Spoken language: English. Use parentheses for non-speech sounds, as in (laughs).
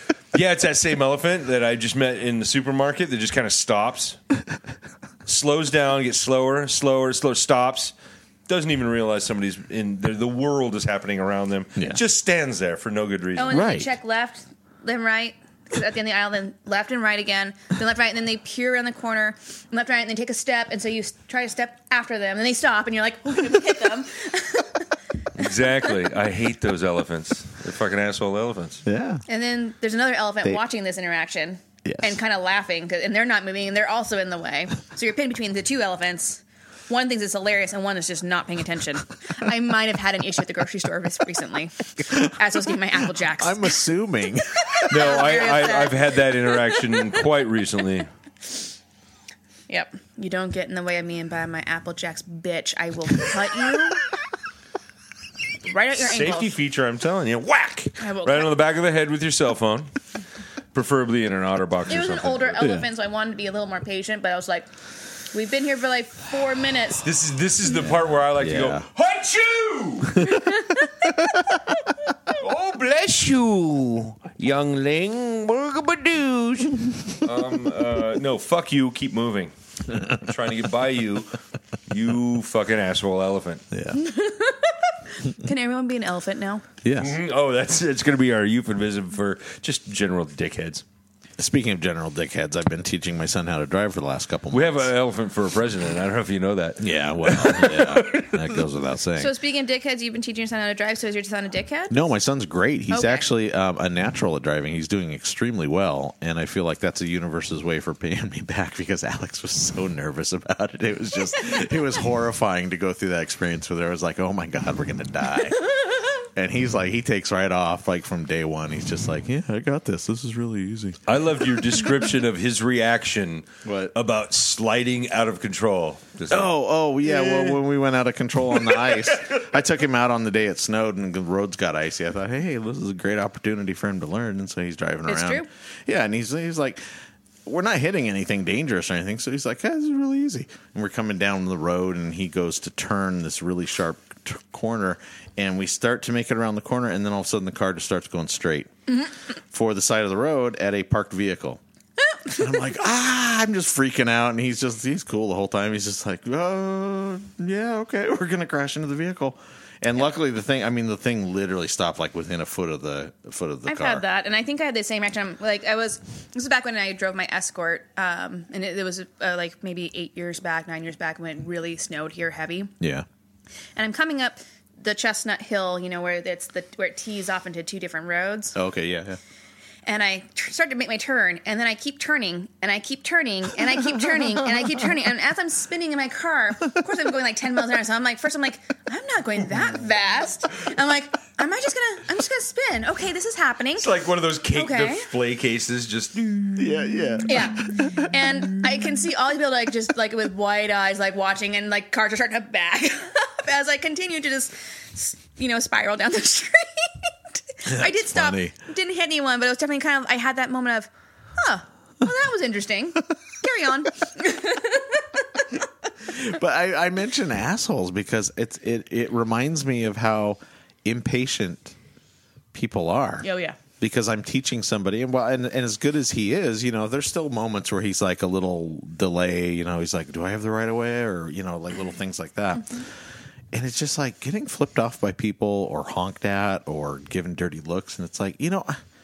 Yeah, it's that same elephant that I just met in the supermarket that just kind of stops, slows down, gets slower, slower, slow, stops. Doesn't even realize somebody's in there. The world is happening around them. Yeah. Just stands there for no good reason. Oh, and then Right. they check left, then right. 'cause At the end of the aisle, then left and right again, then left, right, and then they peer around the corner, and left, right, and they take a (laughs) step, and so you s- try to step after them, and they stop, and you're like, "Oh, I'm gonna hit them." exactly. I hate those elephants. They're fucking asshole elephants. Yeah. And then there's another elephant They- watching this interaction Yes. and kind of laughing, 'cause- and they're not moving, and they're also in the way. So you're pinned between the two elephants. One thinks it's hilarious, and one is just not paying (laughs) attention. I might have had an issue at the grocery store re- recently as I was getting my Apple Jacks. I'm (laughs) assuming. (laughs) No, I, Very upset. I, I've had that interaction quite recently. yep. You don't get in the way of me and buy my Apple Jacks, bitch. I will cut you right out your Safety ankle. feature, I'm telling you. Whack! I will Right cut- on the back of the head with your cell phone, preferably in an otterbox It was or an something. older elephant, so I wanted to be a little more patient, but I was like, we've been here for like four minutes. This is this is the part where I like to Yeah. go, Hachoo! (laughs) oh, bless you, youngling. um, uh, no, fuck you. Keep moving. I'm trying to get by you, you fucking asshole elephant. Yeah. (laughs) Can everyone be an elephant now? Yes. Oh, that's it's going to be our euphemism for just general dickheads. Speaking of general dickheads, I've been teaching my son how to drive for the last couple We months. have an elephant for a president. I don't know if you know that. Yeah, well, yeah, that goes without saying. So speaking of dickheads, you've been teaching your son how to drive. So is your son a dickhead? no, my son's great. He's Okay. actually um, a natural at driving. He's doing extremely well, and I feel like that's a universe's way for paying (laughs) me back because Alex was so nervous about it. It was just, it was horrifying to go through that experience where I was like, "Oh my god, we're gonna die," and he's like, he takes right off like from day one. He's just like, "Yeah, I got this. This is really easy." I loved your description of his reaction What? about sliding out of control. Just like, Oh, oh, yeah. Well, when we went out of control on the ice, I took him out on the day it snowed and the roads got icy. I thought, hey, this is a great opportunity for him to learn, and so he's driving It's around. true. Yeah, and he's he's like, we're not hitting anything dangerous or anything, so he's like, yeah, this is really easy. And we're coming down the road, and he goes to turn this really sharp t- corner, and we start to make it around the corner, and then all of a sudden the car just starts going straight for the side of the road at a (laughs) parked vehicle. And I'm like, ah, I'm just freaking out. And he's just, he's cool the whole time. He's just like, oh, yeah, okay, (laughs) we're going to crash into the vehicle. And luckily, the thing, I mean, the thing literally stopped like within a foot of the foot of the I've car. had that, and I think I had the same reaction. I'm- Like I was, this was back when I drove my Escort, um, and it, it was uh, like maybe eight years back, nine years back when it really snowed here heavy, and Yeah. I'm coming up the Chestnut Hill, you know, where it's the where it tees off into two different roads. Oh, Okay. Yeah. yeah. and I tr- start to make my turn, and then I keep turning, and I keep turning, and I keep turning, and I keep turning, and as I'm spinning in my car, of course I'm going like ten miles an hour. So I'm like, first I'm like, I'm not going that fast. I'm like, am I just gonna? I'm just gonna spin. Okay, this is happening. It's like one of those cake Okay. display cases. Just Yeah. Yeah. Yeah, and I can see all these people like just like with wide eyes, like watching, and like cars are starting to back up as I continue to just s- you know spiral down the (laughs) street. I did stop, funny. didn't hit anyone, but it was definitely kind of I had that moment of, huh, well that was interesting. Carry (laughs) on. but I, I mention assholes because it's, it, it reminds me of how impatient people are. Oh yeah. because I'm teaching somebody, and well, and, and as good as he is, you know, there's still moments where he's like a little delay. You know, he's like, "Do I have the right of way?" or you know, like little things like that. Mm-hmm. And it's just like getting flipped off by people, or honked at, or given dirty looks, and it's like, you know,